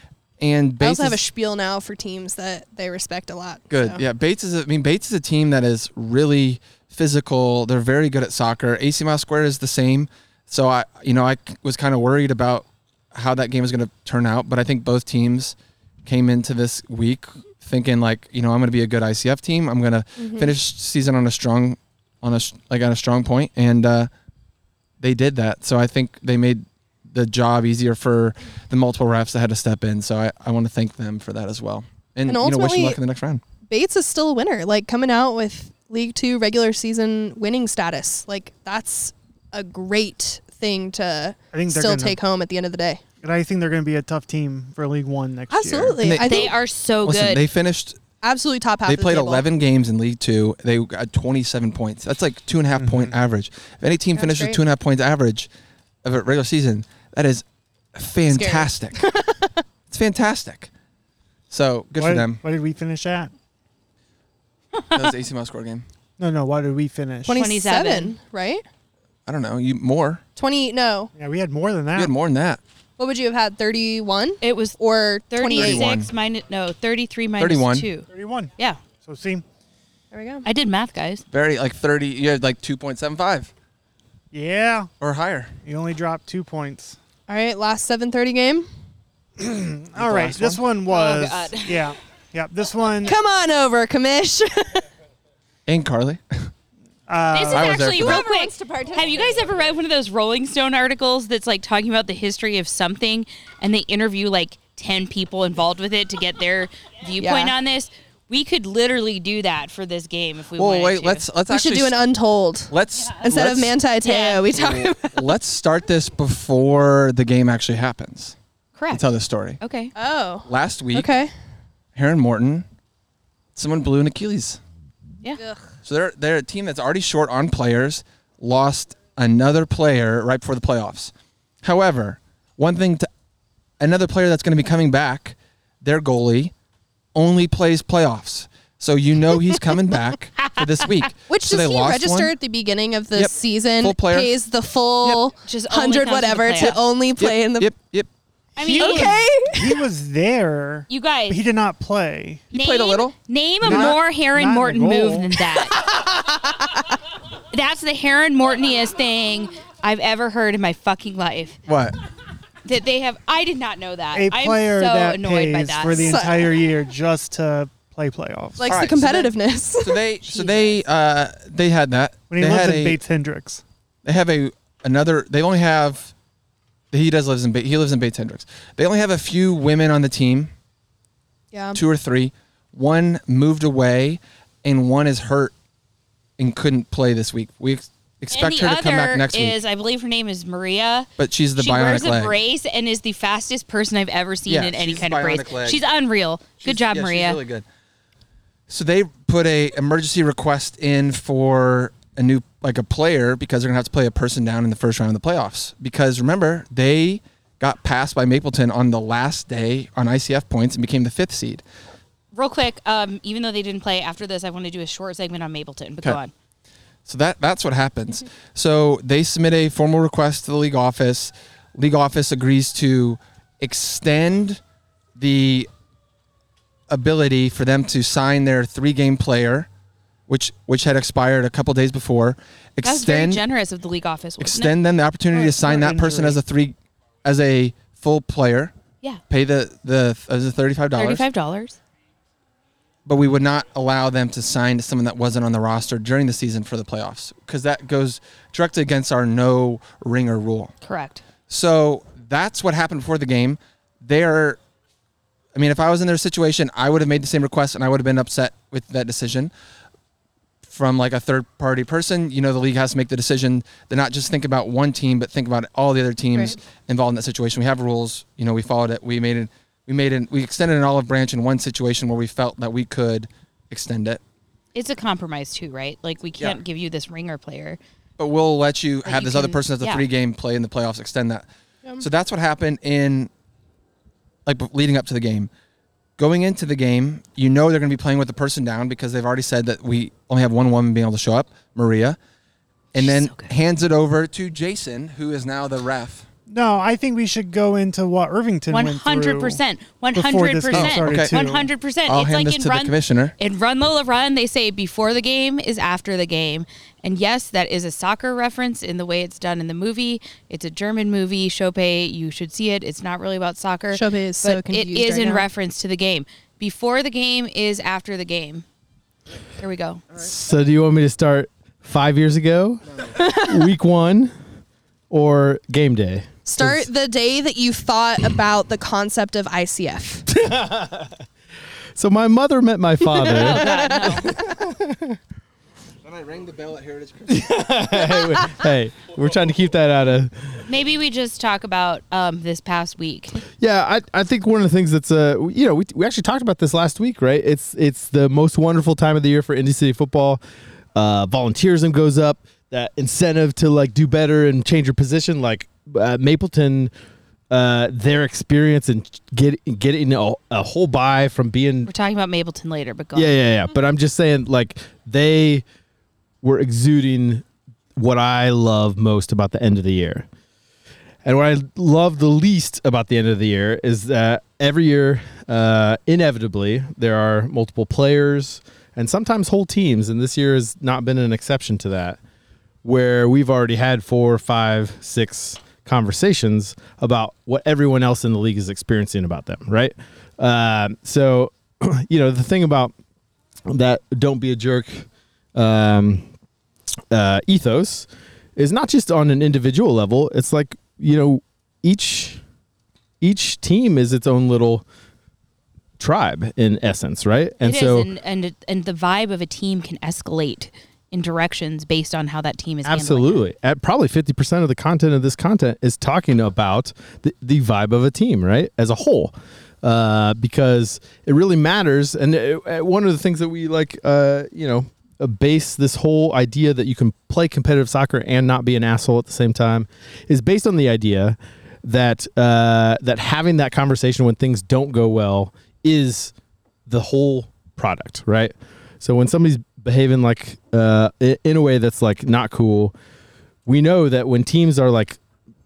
And I Bates also have is- a spiel now for teams that they respect a lot. Good. so. Yeah. Bates is. A, I mean, Bates is a team that is really physical. They're very good at soccer. AC Mile Square is the same. So I, you know, I c- was kind of worried about how that game was going to turn out, but I think both teams came into this week thinking like, you know, I'm going to be a good ICF team. I'm going to Mm-hmm. Mhm. finish season on a strong, on a s- like on a strong point, and uh, they did that. So I think they made the job easier for the multiple refs that had to step in. So I, I want to thank them for that as well. And And, you know, wish them ultimately- luck in the next round. Bates is still a winner. Like coming out with League Two regular season winning status, like that's a great thing to I think they're still gonna- take home at the end of the day. And I think they're going to be a tough team for League One next Absolutely. year. And they- I think- They are so Listen, they finished. Absolutely top half. they of the played table. 11 games in League Two. They got 27 points. That's like two and a half point average. If any team That's finishes great. two and a half points average of a regular season, that is fantastic. it's fantastic. So good why, for them. Why did we finish at? That was the AC Milan score game. No, no. Why did we finish? 27, right? I don't know. You more? 20, no. Yeah, we had more than that. You had more than that. What would you have had? 31? It was or 28. 36 minus no 33 minus 31. 2 31 yeah so see There we go. i did math guys Very like 30. You had like 2.75 Yeah. or higher. You only dropped two points. All right, last 7:30 game. All right. last This one? one was. Oh, God. Yeah. Yeah. This one. Come on over, Kamish. And Carly. Uh, this is I was there actually for that. real quick. Have you guys ever read one of those Rolling Stone articles that's like talking about the history of something and they interview like 10 people involved with it to get their viewpoint Yeah. on this? We could literally do that for this game if we Well, wanted wait, to. let's- let's we should do an untold. Let's Instead of let's- Manti Te'o, we talk about Let's start this before the game actually happens. Correct. To tell the story. Okay. Oh. Last week, Okay. Heron Morton, someone blew an Achilles. Yeah. So they're they're a team that's already short on players, lost another player right before the playoffs. However, one thing to another player that's going to be coming back, their goalie, only plays playoffs. So you know he's coming back for this week. Which so does they he lost register one. at the beginning of the Yep. season? Full player. Pays the full Just only hundred comes in the whatever to playoffs. only Yep, play in the. Yep. Yep. I he mean, was- he was there. You guys. But he did not play. name, Name a Not- more Heron not Morton in the move goal. than that. That's the Heron Mortoniest thing I've ever heard in my fucking life. What? That they have. I did not know that. A player I'm so that annoyed pays by that. for the So- entire year just to play playoffs. Likes All the right, so they- competitiveness. So they so they uh they had that. When he they lives had in a- Bates Hendricks. They have a another. They only have. He does lives in Ba- he lives in Bates Hendricks. They only have a few women on the team, Yeah. two or three. One moved away, and one is hurt and couldn't play this week. We ex- expect and the her to come back other next is, week, I believe her name is Maria. but she's the she bionic wears a leg. brace and is the fastest person I've ever seen Yeah, in any she's kind of brace. bionic leg. She's unreal. good job, yeah, she's Maria. really good. So they put a emergency request in for a new like a player because they're gonna have to play a person down in the first round of the playoffs. Because remember, they got passed by Mapleton on the last day on ICF points and became the fifth seed. Real quick, um, even though they didn't play after this, I want to do a short segment on Mapleton. But go Okay. on. So that that's what happens. Mm-hmm. So they submit a formal request to the league office. League office agrees to extend the ability for them to sign their three-game player, which which had expired a couple days before. that was very Extend generous of the league office. Wasn't extend it? them the opportunity to sign that person as a three, as a full player. Yeah. Pay the the as a thirty-five dollars Thirty-five dollars. but we would not allow them to sign to someone that wasn't on the roster during the season for the playoffs because that goes directly against our no ringer rule. Correct. So that's what happened before the game. They're, I mean, if I was in their situation, I would have made the same request and I would have been upset with that decision from like a third party person. You know, the league has to make the decision to not just think about one team, but think about all the other teams Right. involved in that situation. We have rules. You know, we followed it. We made it. We made it. We extended an olive branch in one situation where we felt that we could extend it, It's a compromise too, right? Like we Yeah. can't give you this ringer player. but we'll let you But have you this other can- person that's a yeah. Um, three game play in the playoffs extend that. Yum. So that's what happened in like b- leading up to the game. Going into the game, you know they're going to be playing with the person down because they've already said that we only have one woman being able to show up, Maria. and then hands it over to Jason, who is now the ref. No, I think we should go into what Irvington One went through hundred percent. One before hundred this game started, percent. too. One hundred percent. I'll It's hand like this in to the run, commissioner. In Run Lola Run, they say before the game is after the game. And yes, that is a soccer reference in the way it's done in the movie. It's a German movie, Chopé. You should see it. It's not really about soccer. Chopé is so but It confused is right in now. reference to the game. Before the game is after the game. Here we go. So do you want me to start five years ago, week one, or game day? Start the day that you thought about the concept of ICF. So my mother met my Oh, father. God. Then I rang the bell at Heritage hey, we- hey, we're trying to keep that out of. Maybe we just talk about um, this past week. Yeah, I, I think one of the things that's uh you know we, we actually talked about this last week, right? It's it's the most wonderful time of the year for Indy City football. Uh, volunteerism goes up. That incentive to like do better and change your position, like uh, Mapleton, uh, their experience and get getting a, a whole buy from being We're talking about Mapleton later, but go yeah, on. yeah, yeah. But I'm just saying, like they were exuding what I love most about the end of the year, and what I love the least about the end of the year is that every year, uh, inevitably, there are multiple players and sometimes whole teams, and this year has not been an exception to that, where we've already had four, five, six conversations about what everyone else in the league is experiencing about them, right? Um, so, you know, the thing about that don't be a jerk um, uh, ethos is not just on an individual level. It's like you know each each team is its own little tribe in essence, right? It is, and, and it- and the vibe of a team can escalate in directions based on how that team is handling it. Absolutely. At probably 50% of the content of this content is talking about the, the vibe of a team, right? As a whole. Uh, because it really matters. And it- it- one of the things that we like, uh, you know, uh, base this whole idea that you can play competitive soccer and not be an asshole at the same time is based on the idea that uh, that having that conversation when things don't go well is the whole product, right? So when somebody's behaving like uh, i- in a way that's like not cool, we know that when teams are like,